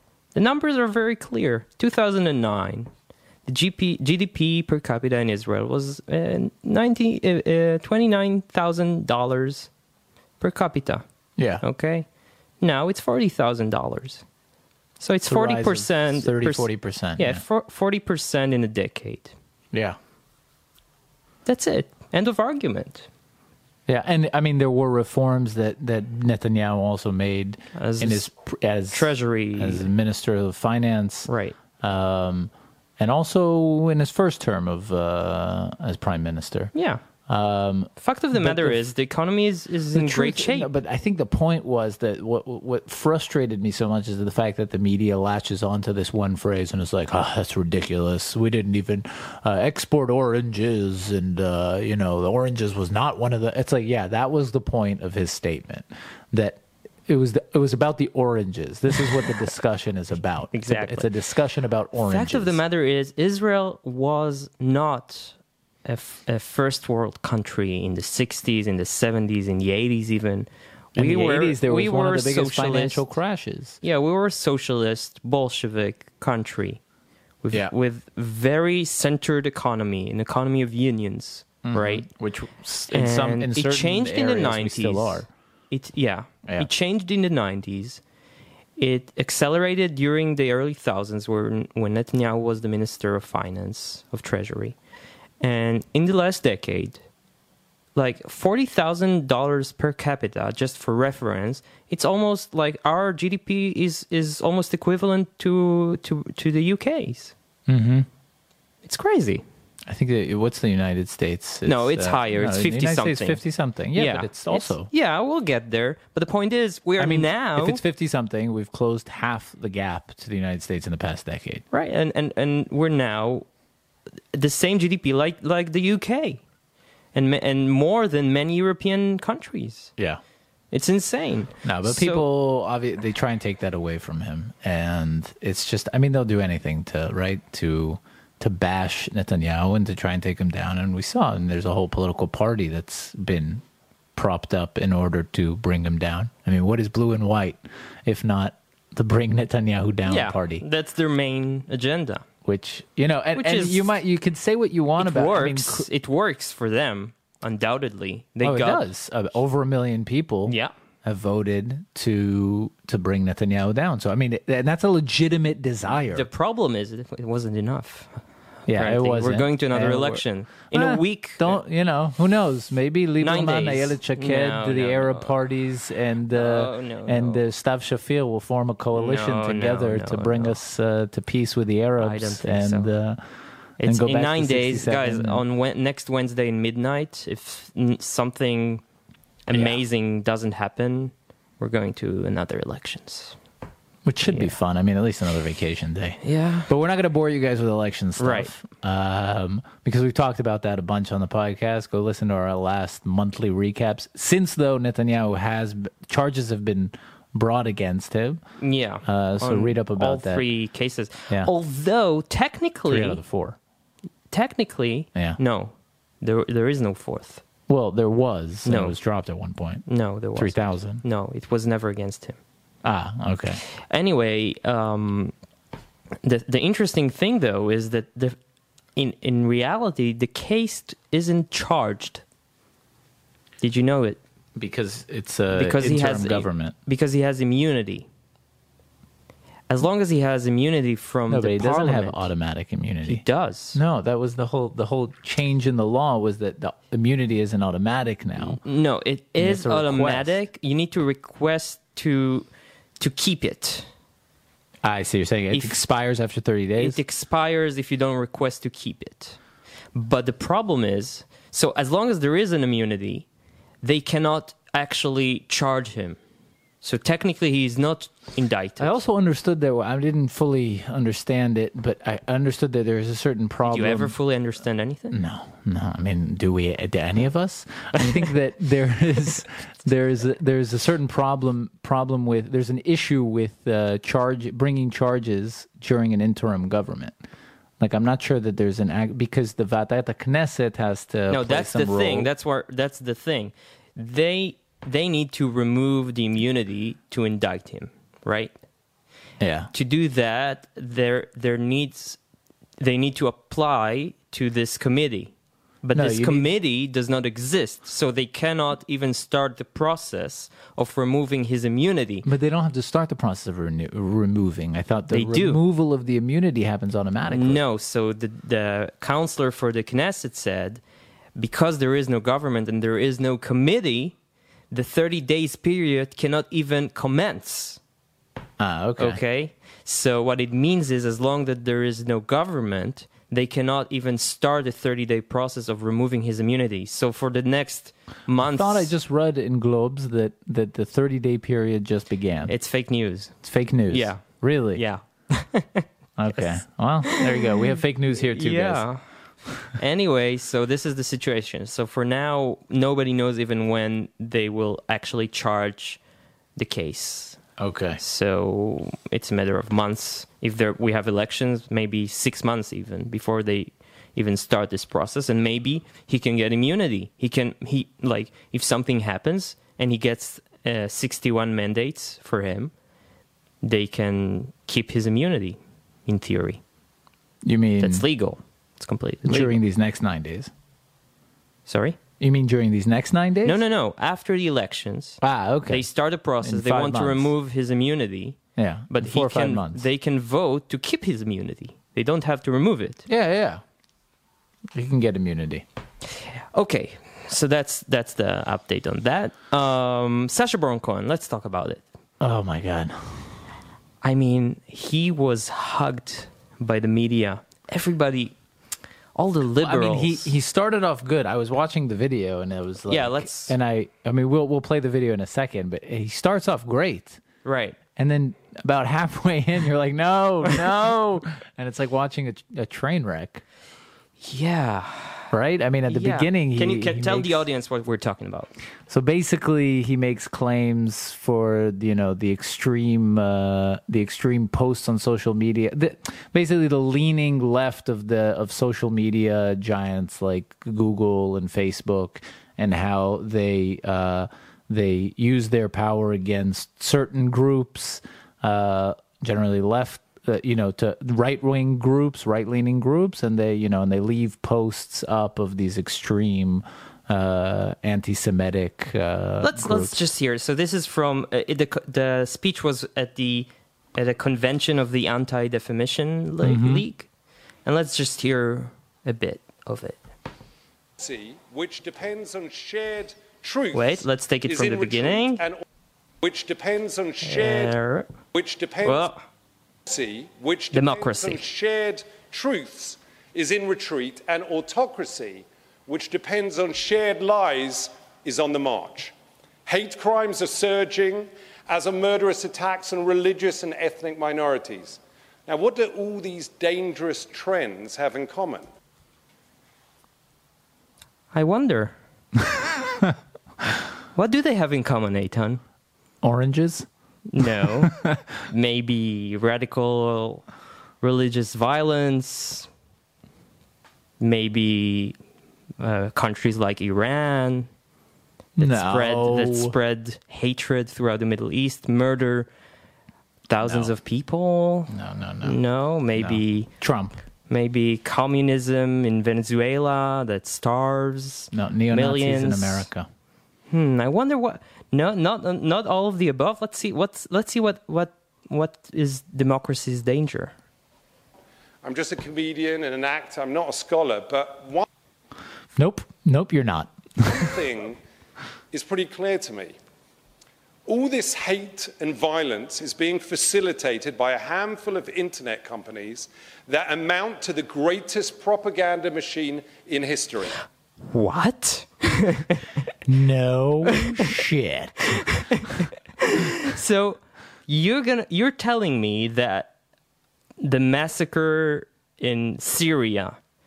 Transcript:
The numbers are very clear. 2009, the GP, GDP per capita in Israel was uh, 90, uh, uh, $29,000 per capita. yeah, Okay. Now it's forty thousand dollars. So it's forty percent. 30, 40 percent. Yeah, forty percent in a decade. yeah, That's it. End of argument. yeah. And I mean, there were reforms that that Netanyahu also made As in his as Treasury. as minister of finance, Right. Um, and also in his first term of uh, as prime minister. Yeah. Um, Fact of the matter the- is the economy is, is in great truth- no, shape. but I think the point was that what what frustrated me so much is the fact that the media latches onto this one phrase and is like, "Ah, that's ridiculous. We didn't even uh, export oranges, and uh, you know, the oranges was not one of the." It's like, yeah, that was the point of his statement that. It was the, it was about the oranges. This is what the discussion is about. It's a- Exactly. it's a, discussion about oranges. Fact of the matter is Israel was not a, f- a first world country in the sixties, in the seventies, in the eighties, even. In the were 80s, there was we one were of the biggest socialist. financial crashes. Yeah, we were a socialist Bolshevik country with Yeah. with very centered economy, an economy of unions, right? Which in some And in it certain changed in areas the 90s. we still are. It yeah, Yeah. It changed in the 90s. It accelerated during the early thousands when when Netanyahu was the minister of finance of treasury. And in the last decade, like $40,000 per capita just for reference, it's almost like our GDP is is almost equivalent to to to the UK's. Mhm. It's crazy. I think that, what's the United States? uh, No, it's higher. It's the 50 United States something. fifty something. Yeah, but it's also. yeah, we'll get there. But the point is, we are I mean, now if it's fifty something, we've closed half the gap to the United States in the past decade. right and and and we're now the same gdp like like the uk and ma- and more than many european countries Yeah, It's insane. No, but So- people obvi- they try and take that away from him, and it's just I mean they'll do anything to right to to bash Netanyahu and to try and take him down. And we saw, and there's a whole political party that's been propped up in order to bring him down. I mean, what is blue and white if not the bring Netanyahu down yeah, party? That's their main agenda. Which you know, and, Which and is- you might you could say what you want It about I mean, works. it works for them, undoubtedly. They Oh, it got does. Uh, over a million people Yeah. have voted to to bring Netanyahu down. So I mean, and that's a legitimate desire. The problem is it it wasn't enough. yeah, apparently. it was. We're going to another And we're- election in a Eh, week. Don't you know? Who knows? Maybe Nine Lieberman, days. Ayelet Shaked, No, the no, Arab no. parties, and uh, No, no, and no. Uh, Stav Shafir will form a coalition No, no, together to no, bring no. us uh, to peace with the Arabs. don't think and, so. Uh, and It's go in back to nine days, guys. 67. On we- next Wednesday in midnight, if n- something Oh, amazing doesn't happen, we're going to another elections. which should be fun. I mean, at least another vacation day. Yeah. But we're not going to bore you guys with election stuff. Right. Um, because we've talked about that a bunch on the podcast. Go listen to our last monthly recaps. Since, though, Netanyahu has charges have been brought against him. Yeah. Uh, so On read up about all that. three cases. Yeah. Although Three out of technically, the four. technically, Yeah. no, there there is no fourth. Well, there was. and No. It was dropped at one point. No, there was 3,000. No, it was never against him. Ah, okay. anyway, um, the the interesting thing though is that the in in reality the case isn't charged. Did you know it? Because it's a Because he interim has government. Because he has immunity. As long as he has immunity from No, the but he doesn't parliament, have automatic he immunity. does. No, that was the whole the whole change in the law was that the immunity isn't automatic now. No, it is to request. automatic. You need to request to to keep it. I see. You're saying it If- expires after 30 days. It expires if you don't request to keep it. But the problem is, so as long as there is an immunity, they cannot actually charge him. So technically, he is not indicted. I also understood that I didn't fully understand it, but I understood that there is a certain Do problem. Mm, you ever fully understand anything? No, no. I mean, do we? Do any of us? I think that there is there is a, there is a certain problem problem with there's an issue with uh, charge bringing charges during an interim government. Like I'm not sure that there's an act because the Vatat Knesset has to No, play that's the some role. thing. That's where that's the thing. They they need to remove the immunity to indict him, right? yeah. to do that there there needs they need to apply to this committee but No, this you committee does not exist so they cannot even start the process of removing his immunity But they don't have to start the process of renew- removing. I thought the They do. Mm. removal of the immunity happens automatically. no so the the counselor for the knesset said because there is no government and there is no committee the 30 days period cannot even commence Ah, Okay. So what it means is as long that there is no government, they cannot even start a 30-day process of removing his immunity. So for the next month, thought I just read in Globes that, that the 30 day period just began. it's fake news. It's fake news. Yeah. Really? Yeah. Okay. Well, there you go. We have fake news here too, guys. yeah. anyway, so this is the situation. So for now, nobody knows even when they will actually charge the case. Okay. So it's a matter of months. If there we have elections, maybe six months even before they even start this process, and maybe he can get immunity. He can he like if something happens and he gets uh, sixty-one mandates for him, they can keep his immunity. In theory, You mean that's legal. It's completely legal. during these next nine days? Sorry, You mean during these next nine days? no, no, no. After the elections, Ah, okay. they start a process. In They five want to months. remove his immunity. yeah. but in four he or five can, months. they can vote to keep his immunity. They don't have to remove it. yeah, yeah. You can get immunity. Okay, so that's that's the update on that. Um, Sasha Baron Cohen, let's talk about it. Oh my God. I mean, he was hugged by the media. Everybody, all the I mean, liberals. he, he started off good. I was watching the video, and it was like, Yeah, let's- And I, I mean, we'll we'll play the video in a second, but he starts off great, right. and then about halfway in, you're like, no, no, and it's like watching a, a train wreck. Yeah, right? I mean, at the Yeah. beginning, he, can you can he tell makes- the audience what we're talking about? So basically, he makes claims for you know the extreme uh, the extreme posts on social media, the, basically the leaning left of the of social media giants like Google and Facebook, and how they uh, they use their power against certain groups, uh, generally left uh, you know to right wing groups right leaning groups and they you know and they leave posts up of these extreme uh anti-semitic uh let's let's just hear. So this is from uh, it- the co- the speech was at the at a convention of the Anti Defamation Le- League, and let's just hear a bit of it. democracy, which depends on shared truth. Wait, let's take it is from in the retreat beginning. and- which depends on shared, Er, which depends, well, democracy, which Democracy. depends on shared truths, is in retreat, and autocracy, which depends on shared lies, is on the march. Hate crimes are surging, as are murderous attacks on religious and ethnic minorities. Now, what do all these dangerous trends have in common? I wonder. what do they have in common, Eitan? oranges No, maybe radical religious violence. Maybe uh, countries like Iran. that no spread that spread hatred throughout the Middle East, murder thousands No. of people. no no no No, Mm, maybe trump maybe communism in Venezuela that starves no neo-nazis in millions. america Hmm, I wonder what. No, not not all of the above. Let's see what's let's see what what what is democracy's danger. I'm just a comedian and an actor. I'm not a scholar, but one nope nope you're not thing is pretty clear to me. All this hate and violence is being facilitated by a handful of internet companies that amount to the greatest propaganda machine in history. What? no shit So you're gonna you're telling me that the massacre in Syria,